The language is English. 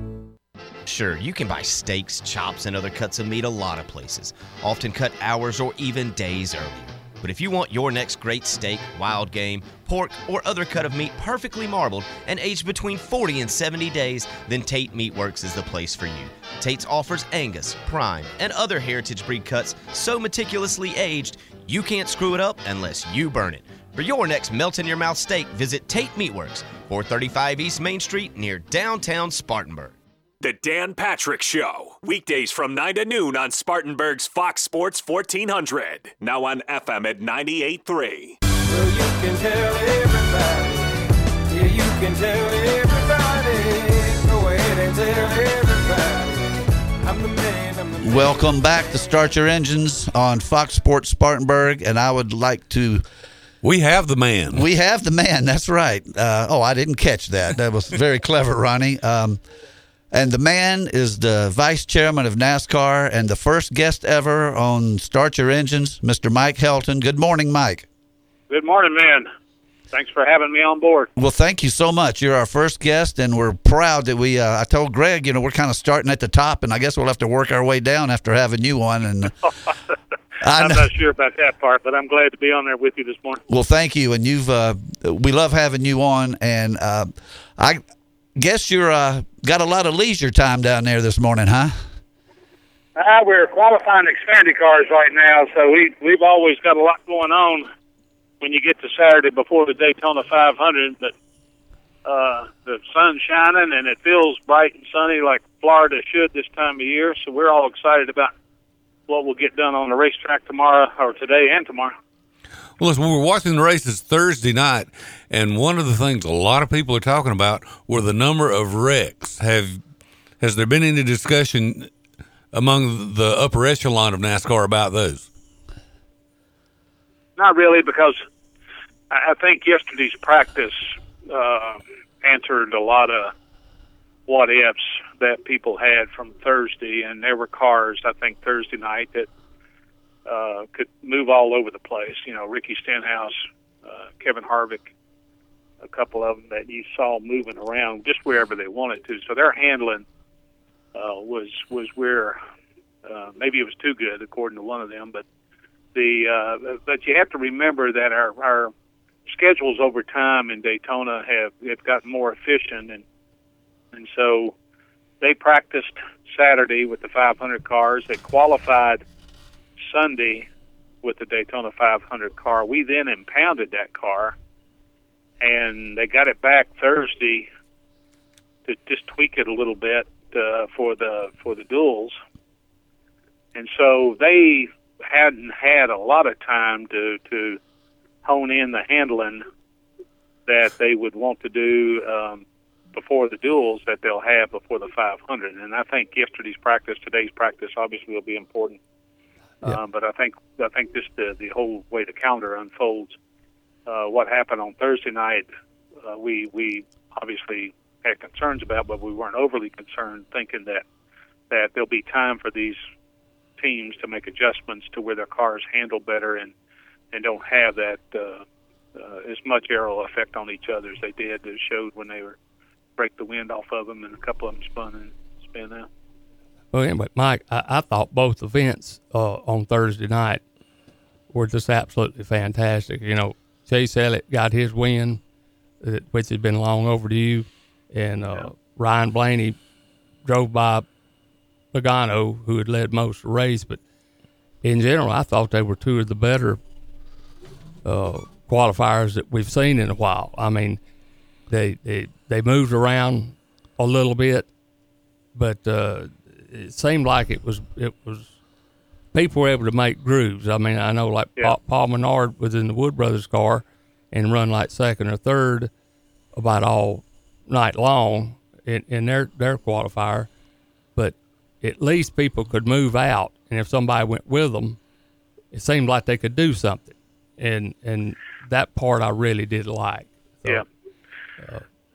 Sure, you can buy steaks, chops, and other cuts of meat a lot of places, often cut hours or even days earlier. But if you want your next great steak, wild game, pork, or other cut of meat perfectly marbled and aged between 40 and 70 days, then Tate Meatworks is the place for you. Tate's offers Angus, Prime, and other heritage breed cuts so meticulously aged, you can't screw it up unless you burn it. For your next melt in your mouth steak, visit Tate Meatworks, 435 East Main Street near downtown Spartanburg. The Dan Patrick Show. Weekdays from 9 to noon on Spartanburg's Fox Sports 1400. Now on FM at 98.3. Well, you can tell everybody. Yeah, you can tell everybody. Go ahead and tell everybody. I'm the man. I'm the man. Welcome back to Start Your Engines on Fox Sports Spartanburg, and I would like to. We have the man. We have the man. That's right. Uh, oh, I didn't catch that. That was very clever, Ronnie. Um, and the man is the vice chairman of NASCAR and the first guest ever on Start Your Engines, Mr. Mike Helton. Good morning, Mike. Good morning, man. Thanks for having me on board. Well, thank you so much. You're our first guest, and we're proud that we. Uh, I told Greg, you know, we're kind of starting at the top, and I guess we'll have to work our way down after having you on. And I'm not sure about that part, but I'm glad to be on there with you this morning. Well, thank you, and you've uh, we love having you on, and uh, I guess you're uh, got a lot of leisure time down there this morning, huh? Uh, we're qualifying Xfinity cars right now, so we we've always got a lot going on when you get to Saturday before the Daytona 500. But uh, the sun's shining and it feels bright and sunny like Florida should this time of year. So we're all excited about what we'll get done on the racetrack tomorrow or today and tomorrow. Well, listen, we were watching the races Thursday night, and one of the things a lot of people are talking about were the number of wrecks. Have has there been any discussion among the upper echelon of NASCAR about those? Not really, because I think yesterday's practice uh, answered a lot of what ifs that people had from Thursday, and there were cars I think Thursday night that uh, could move all over the place. You know, Ricky Stenhouse, uh, Kevin Harvick, a couple of them that you saw moving around just wherever they wanted to. So their handling uh, was was where uh, maybe it was too good according to one of them, but the uh, but you have to remember that our our schedules over time in Daytona have have gotten more efficient and and so they practiced Saturday with the 500 cars. They qualified Sunday with the Daytona 500 car. We then impounded that car and they got it back Thursday to just tweak it a little bit uh, for the for the duels. And so they hadn't had a lot of time to to hone in the handling that they would want to do um, before the duels that they'll have before the 500. And I think yesterday's practice, today's practice, obviously will be important. Um, but I think I think just the the whole way the calendar unfolds, uh, what happened on Thursday night, uh, we we obviously had concerns about, but we weren't overly concerned, thinking that that there'll be time for these teams to make adjustments to where their cars handle better and and don't have that uh, uh, as much aero effect on each other as they did. That showed when they were break the wind off of them, and a couple of them spun and spin out. Well, Mike, I, I thought both events uh, on Thursday night were just absolutely fantastic. You know, Chase Elliott got his win, uh, which had been long overdue, and uh, Ryan Blaney drove by Logano, who had led most of the race. But in general, I thought they were two of the better uh, qualifiers that we've seen in a while. I mean, they they, they moved around a little bit, but uh, it seemed like it was it was people were able to make grooves. I mean, I know like Paul, Paul Menard was in the Wood Brothers car and run like second or third about all night long, in, in their their qualifier, but at least people could move out, and if somebody went with them, it seemed like they could do something, and and that part I really did like. So, Yeah. uh,